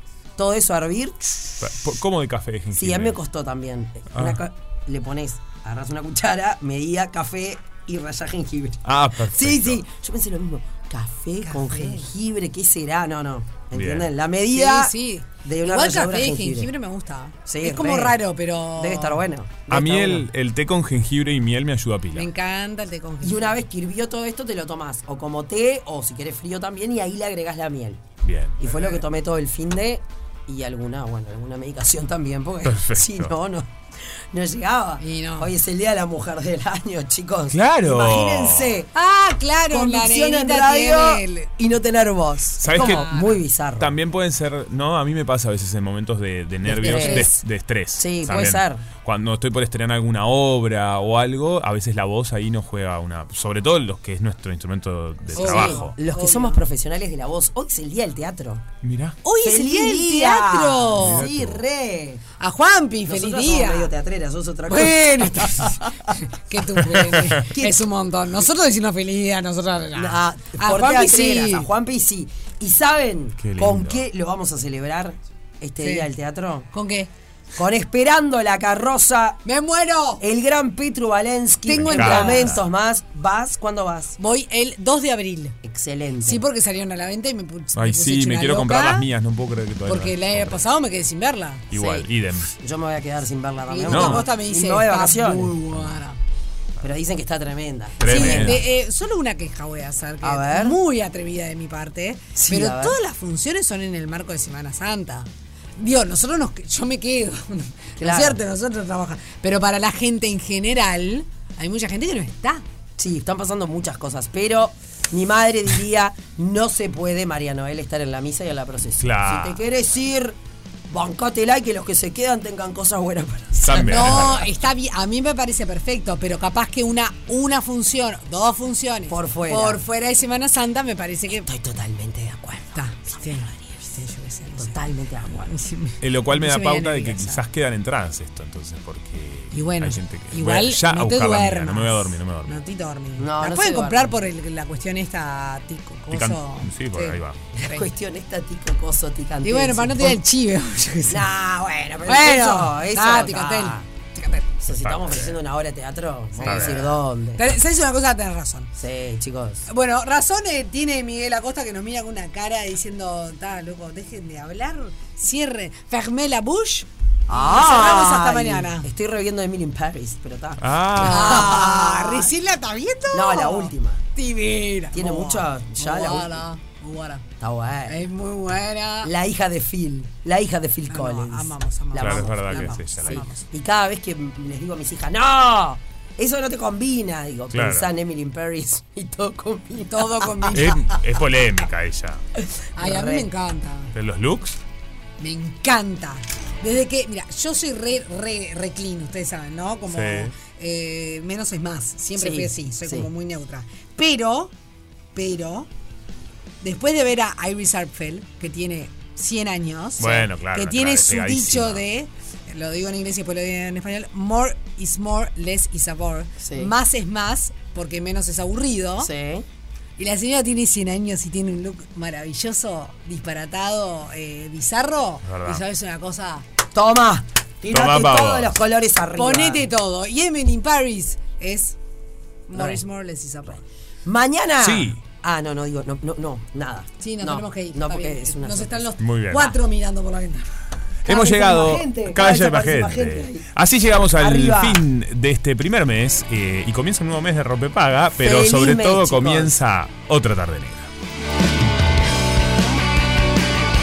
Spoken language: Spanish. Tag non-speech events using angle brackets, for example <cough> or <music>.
Todo eso a hervir. ¿Cómo de café de jengibre? Sí, a mí me costó también. Una Ah. ca- le pones, agarras una cuchara, medida, café y rallá jengibre. Ah, perfecto. Sí, sí. Yo pensé lo mismo. Café, con jengibre, ¿qué será? No, no. ¿Entienden? Bien. La medida Sí, sí. de una Igual ralladura café de y jengibre. jengibre me gusta. Sí, es como re. raro, pero. Debe estar bueno. A mí el, el té con jengibre y miel me ayuda a Me pilar. encanta el té con Y jengibre. una vez que hirvió todo esto, te lo tomás o como té o si querés frío también y ahí le agregás la miel. Bien. Y fue lo que tomé todo el fin de y alguna, bueno, alguna medicación también, porque Perfecto. <laughs> si no, no, no llegaba. Hoy es el Día de la Mujer del Año, chicos. Claro. Imagínense. Ah, claro, la Conducción en nenita radio tiene el- y no tener voz. ¿Sabes Como qué? Muy bizarro. También pueden ser, no, a mí me pasa a veces en momentos de, de nervios, de de estrés. estrés. Sí, puede ser. Cuando estoy por estrenar alguna obra o algo, a veces la voz ahí no juega una, sobre todo los que es nuestro instrumento de Sí, trabajo. Los que somos profesionales de la voz. Hoy es el día del teatro. Mirá. Hoy es el día del teatro. Sí, re. A Juanpi, feliz Nosotras día. Somos medio teatreras, sos otra cosa. Bueno, <laughs> qué turbulente. es un montón. Nosotros decimos feliz día, nosotros. Ah, <laughs> a por Juanpi teatreras, sí. a Juanpi sí. ¿Y saben Qué lindo. con qué lo vamos a celebrar este Sí. día del teatro? ¿Con qué? Con Esperando la carroza. ¡Me muero! El gran Petru Valensky. Tengo en entradas. momentos más. ¿Vas? ¿Cuándo vas? Voy el 2 de abril. Excelente. Sí, porque salieron a la venta y me puse. Ay, puse sí, hecha me una quiero loca, comprar las mías, no puedo creer que todavía. Porque no. el año pasado me quedé sin verla. Igual, idem. Yo me voy a quedar sin verla Y también. No. una posta me dice. Me voy de "Está vacaciones". muy buena. Pero dicen que está tremenda. Sí, Tremenda. de- eh, solo una queja voy a hacer, que A ver. es muy atrevida de mi parte, Sí, a pero ver. todas las funciones son en el marco de Semana Santa. Dios, nosotros nos, que- yo me quedo, <laughs> ¿no es Claro. cierto? Nosotros trabajamos. Pero para la gente en general, hay mucha gente que no está. Sí, están pasando muchas cosas, pero mi madre diría, no se puede, María Noel, estar en la misa y en la procesión. Claro. Si te querés ir, bancátela y que los que se quedan tengan cosas buenas para También, es No, verdad. está bien, a mí me parece perfecto, pero capaz que una, una función, dos funciones por fuera. por fuera de Semana Santa me parece que... Estoy totalmente de acuerdo. Está, viste, viste, yo qué sé, no sé. Totalmente de acuerdo. <laughs> Eh, lo cual me da Se me viene pauta de que nerviosa. quizás quedan entradas esto, entonces, porque. Y bueno, hay gente que- igual Voy a- ya no a te buscar la mía, duermas. No me voy a dormir, no me voy a dormir. No te dormís. No, La no pueden se comprar por el- la cuestión esta tico, Pican- coso. Sí, por ahí va. La cuestión está tico, coso, ticante. Y bueno, para no tirar el chive. <laughs> Nah, bueno, pero Bueno, eso, eso. nah, nah. ticantel, O sea, si Está estamos bien. ofreciendo una hora de teatro, vamos Está a decir bien. dónde. Tenés- ¿Sabes una cosa? Tenés razón. Sí, chicos. Bueno, razón eh, tiene Miguel Acosta que nos mira con una cara diciendo, está loco, dejen de hablar, cierre, fermé la bush. Cerramos hasta Ay, mañana. Estoy reviendo Emily in Paris, pero está. Ah, ¿recién la está viendo? No, la última. Tibera. Tiene mucha- ya la buena. Muy buena. Está buena. Es muy buena. La hija de Phil, la hija de Phil Collins. amamos, amamos. La Claro, es amamos, verdad la que amamos, sí, ya la sí. amamos. Y cada vez que les digo a mis hijas, ¡No! Eso no te combina, digo, Claro. pensá en Emily in Paris <laughs> y todo combina. Todo Ah. combina. Es, <laughs> es polémica ella. Ay, a mí Re. me encanta. Pero los looks, Me encanta. Desde que, mira, yo soy re, re, re clean, ustedes saben, ¿no? Como Sí. eh, menos es más. Siempre Sí, fui así, soy sí. como muy neutra. Pero, pero, después de ver a Iris Arpfeld, que tiene 100 años, Bueno, claro, que una tiene clave su pegadísima. dicho de, lo digo en inglés y después lo digo en español, more is more, less is more. Sí. Más es más, porque menos es aburrido. Sí. Y la señora tiene 100 años y tiene un look maravilloso, disparatado, eh, bizarro. Es verdad. Y sabes una cosa, Toma, Toma tirate pa' todos vos. los colores arriba. ponete todo. Y Emily in Paris es Re. Morris Morales y Zappa. Mañana. Sí. Ah, no, no digo, no, no, no nada. Sí, nos no, tenemos que ir. No, está porque bien. es una. Nos están los Muy bien. cuatro mirando por la ventana. Ah, Hemos vez hay llegado. más gente, Cada cada vez hay vez más aparece más gente. gente. Así llegamos al Arriba. fin de este primer mes eh, y comienza un nuevo mes de rompepaga, pero Feliz sobre mes, todo chicos. comienza otra tarde negra.